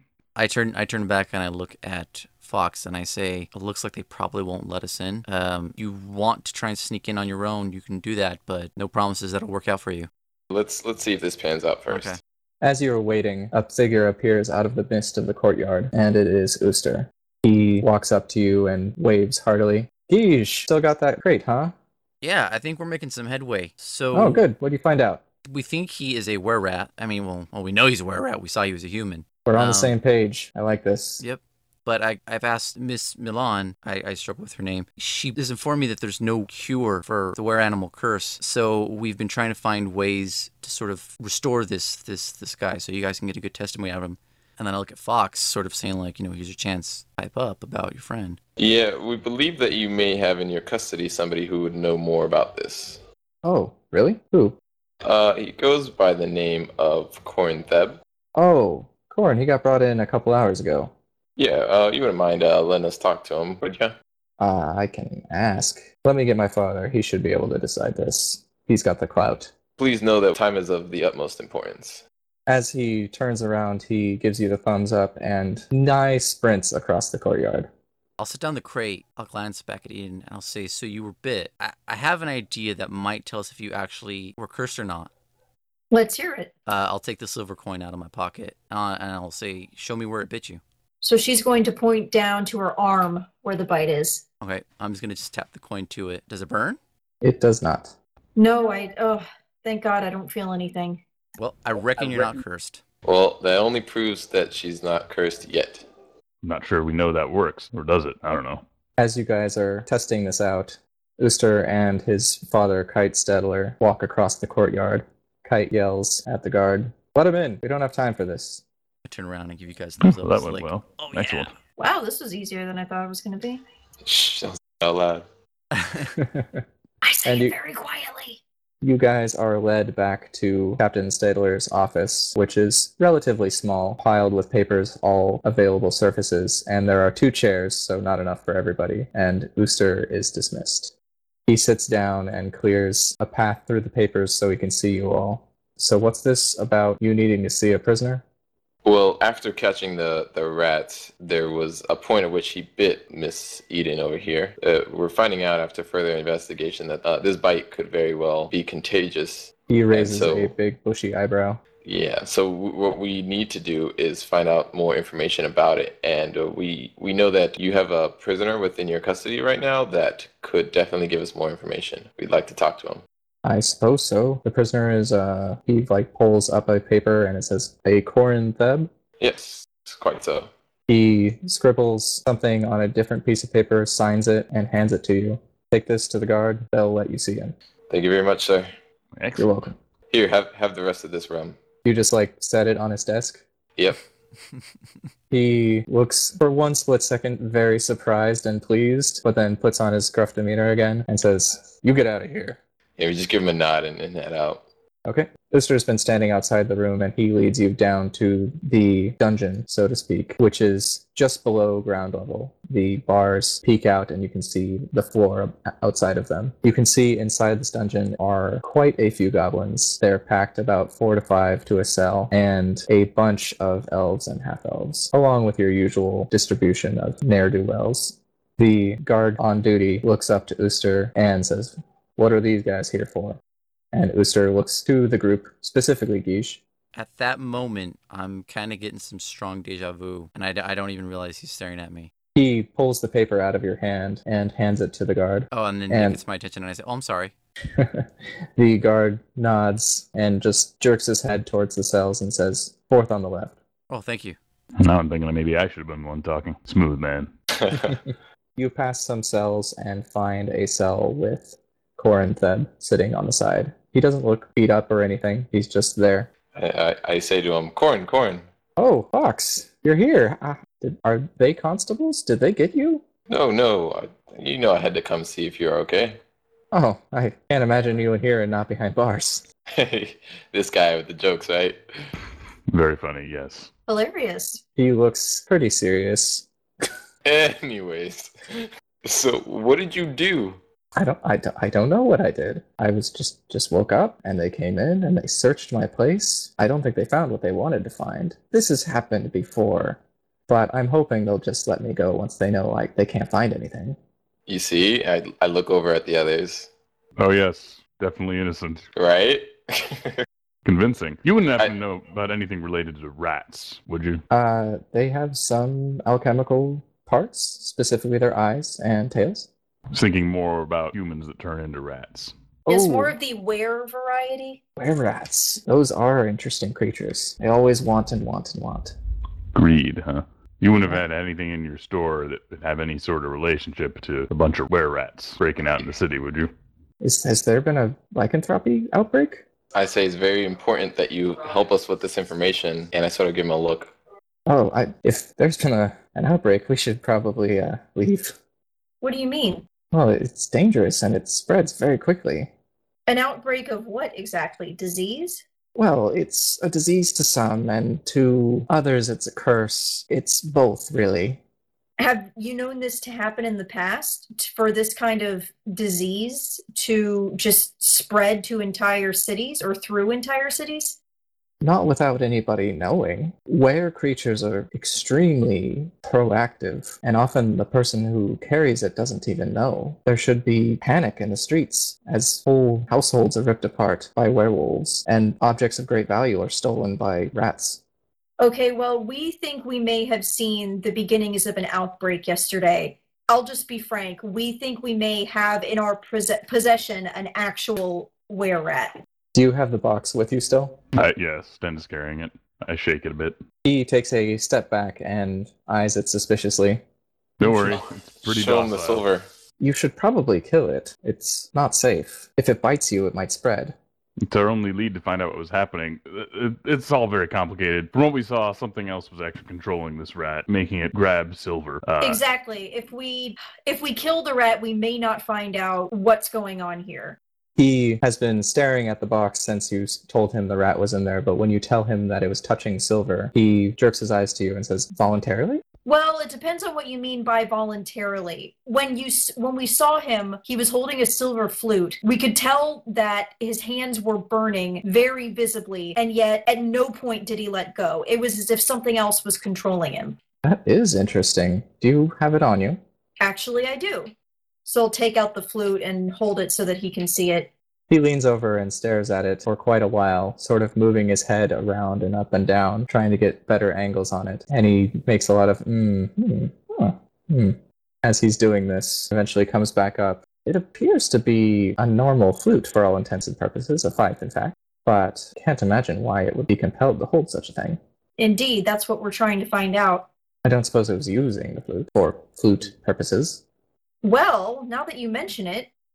I turn I turn back and I look at Fox and I say, it looks like they probably won't let us in. Um, you want to try and sneak in on your own, you can do that, but no promises that'll work out for you. Let's let's see if this pans out first. Okay. As you are waiting, a figure appears out of the mist of the courtyard, and it is Ooster. He walks up to you and waves heartily. Geesh, still got that crate, huh? Yeah, I think we're making some headway. So Oh, good. What do you find out? we think he is a were rat. I mean, well, well, we know he's a were rat. We saw he was a human. We're on Um, the same page. I like this. Yep. But I, I've asked Miss Milan, I, I struggle with her name. She has informed me that there's no cure for the were animal curse. So we've been trying to find ways to sort of restore this this this guy so you guys can get a good testimony out of him. And then I look at Fox, sort of saying, like, you know, here's your chance, hype up about your friend. Yeah, we believe that you may have in your custody somebody who would know more about this. Oh, really? Who? Uh, he goes by the name of Corintheb. Oh, Corn. He got brought in a couple hours ago. Yeah, uh, you wouldn't mind uh, letting us talk to him, would you? Ah, I can ask. Let me get my father. He should be able to decide this. He's got the clout. Please know that time is of the utmost importance. As he turns around, he gives you the thumbs up and nigh sprints across the courtyard. I'll sit down the crate. I'll glance back at Eden and I'll say, So you were bit. I, I have an idea that might tell us if you actually were cursed or not. Let's hear it. Uh, I'll take the silver coin out of my pocket uh, and I'll say, Show me where it bit you. So she's going to point down to her arm where the bite is. Okay, I'm just gonna just tap the coin to it. Does it burn? It does not. No, I. Oh, thank God I don't feel anything. Well, I reckon you're not cursed. Well, that only proves that she's not cursed yet. I'm not sure we know that works, or does it? I don't know. as you guys are testing this out, Ooster and his father, Kite Stedler, walk across the courtyard. Kite yells at the guard, Let him in. We don't have time for this. I turn around and give you guys thumbs Well, up. that It's went like, well. Oh Excellent. Wow, this was easier than I thought it was going to be. Shh, don't say out loud. yeah. I say And it you- very quietly. you guys are led back to Captain Stedler's office, which is relatively small, piled with papers, all available surfaces, and there are two chairs, so not enough for everybody, and Ooster is dismissed. He sits down and clears a path through the papers so he can see you all. So what's this about you needing to see a prisoner? Well, after catching the, the rat, there was a point at which he bit Miss Eden over here. Uh, we're finding out after further investigation that uh, this bite could very well be contagious. He raises so- a big bushy eyebrow. Yeah, so w- what we need to do is find out more information about it. And uh, we, we know that you have a prisoner within your custody right now that could definitely give us more information. We'd like to talk to him. I suppose so. The prisoner is uh he like pulls up a paper and it says a Corintheb. Yes, quite so. He scribbles something on a different piece of paper, signs it, and hands it to you. Take this to the guard, they'll let you see him. Thank you very much, sir. You're Excellent. welcome. Here, have, have the rest of this rum. You just like set it on his desk. Yep. He looks for one split second very surprised and pleased, but then puts on his gruff demeanor again and says, You get out of here. Yeah, we just give him a nod and, and head out. Okay. Lister's been standing outside the room and he leads you down to the dungeon, so to speak, which is just below ground level. The bars peek out and you can see the floor outside of them. You can see inside this dungeon are quite a few goblins. They're packed about four to five to a cell and a bunch of elves and half elves, along with your usual distribution of ne'er do wells. The guard on duty looks up to Ooster and says, What are these guys here for? And Ooster looks to the group, specifically Guiche. At that moment, I'm kind of getting some strong deja vu, and I, d- I don't even realize he's staring at me. He pulls the paper out of your hand and hands it to the guard. Oh, and then And- he gets my attention, and I say, "Oh, I'm sorry." the guard nods and just jerks his head towards the cells and says, Fourth on the left. Oh, thank you. Now I'm thinking that maybe I should have been the one talking. Smooth man. You pass some cells and find a cell with Corintheb sitting on the side. He doesn't look beat up or anything, he's just there. I, I, I say to him, Corn, Corn. Oh, Fox, you're here. Ah, did, are they constables? Did they get you? No, no. I, you know I had to come see if you're okay. Oh, I can't imagine you in here and not behind bars. this guy with the jokes, right? Very funny, yes. Hilarious. He looks pretty serious. Anyways, so what did you do? I don't, I don't, I don't know what I did. I was just, just woke up and they came in and they searched my place. I don't think they found what they wanted to find. This has happened before, but I'm hoping they'll just let me go once they know like they can't find anything. You see, I, I look over at the others, Oh yes. Definitely innocent. right? Convincing. You wouldn't happen I- to know about anything related to rats, would you? Uh, they have some alchemical parts, specifically their eyes and tails. I was thinking more about humans that turn into rats. It's Oh. more of the where variety. Were rats. Those are interesting creatures. They always want and want and want. Greed, huh? You wouldn't have had anything in your store that would have any sort of relationship to a bunch of were rats breaking out in the city, would you? Is, has there been a lycanthropy outbreak? I say it's very important that you help us with this information, and I sort of give him a look. Oh, I, if there's been a, an outbreak, we should probably uh, leave. What do you mean? Well, it's dangerous and it spreads very quickly. An outbreak of what exactly? Disease? Well, it's a disease to some, and to others, it's a curse. It's both, really. Have you known this to happen in the past t- for this kind of disease to just spread to entire cities or through entire cities? Not without anybody knowing. Where creatures are extremely proactive, and often the person who carries it doesn't even know. There should be panic in the streets as whole households are ripped apart by werewolves, and objects of great value are stolen by rats. Okay, well, we think we may have seen the beginnings of an outbreak yesterday. I'll just be frank. We think we may have in our pres- possession an actual were rat. Do you have the box with you still? I, yes, Dennis carrying it. I shake it a bit. He takes a step back and eyes it suspiciously. Don't worry, it's pretty Show him the docile. silver. You should probably kill it. It's not safe. If it bites you, it might spread. It's our only lead to find out what was happening. It- it- It's all very complicated. From what we saw, something else was actually controlling this rat, making it grab silver. Uh, exactly. If we if we kill the rat, we may not find out what's going on here. He has been staring at the box since you s- told him the rat was in there, but when you tell him that it was touching silver, he jerks his eyes to you and says, Voluntarily? Well, it depends on what you mean by voluntarily. When you s- when we saw him, he was holding a silver flute. We could tell that his hands were burning very visibly, and yet at no point did he let go. It was as if something else was controlling him. That is interesting. Do you have it on you? Actually, I do. So I'll take out the flute and hold it so that he can see it. He leans over and stares at it for quite a while, sort of moving his head around and up and down, trying to get better angles on it. And he makes a lot of mm, hmm, huh, hmm. As he's doing this, eventually comes back up. It appears to be a normal flute for all intents and purposes, a fife in fact, but can't imagine why it would be compelled to hold such a thing. Indeed, that's what we're trying to find out. I don't suppose it was using the flute for flute purposes. Well, now that you mention it,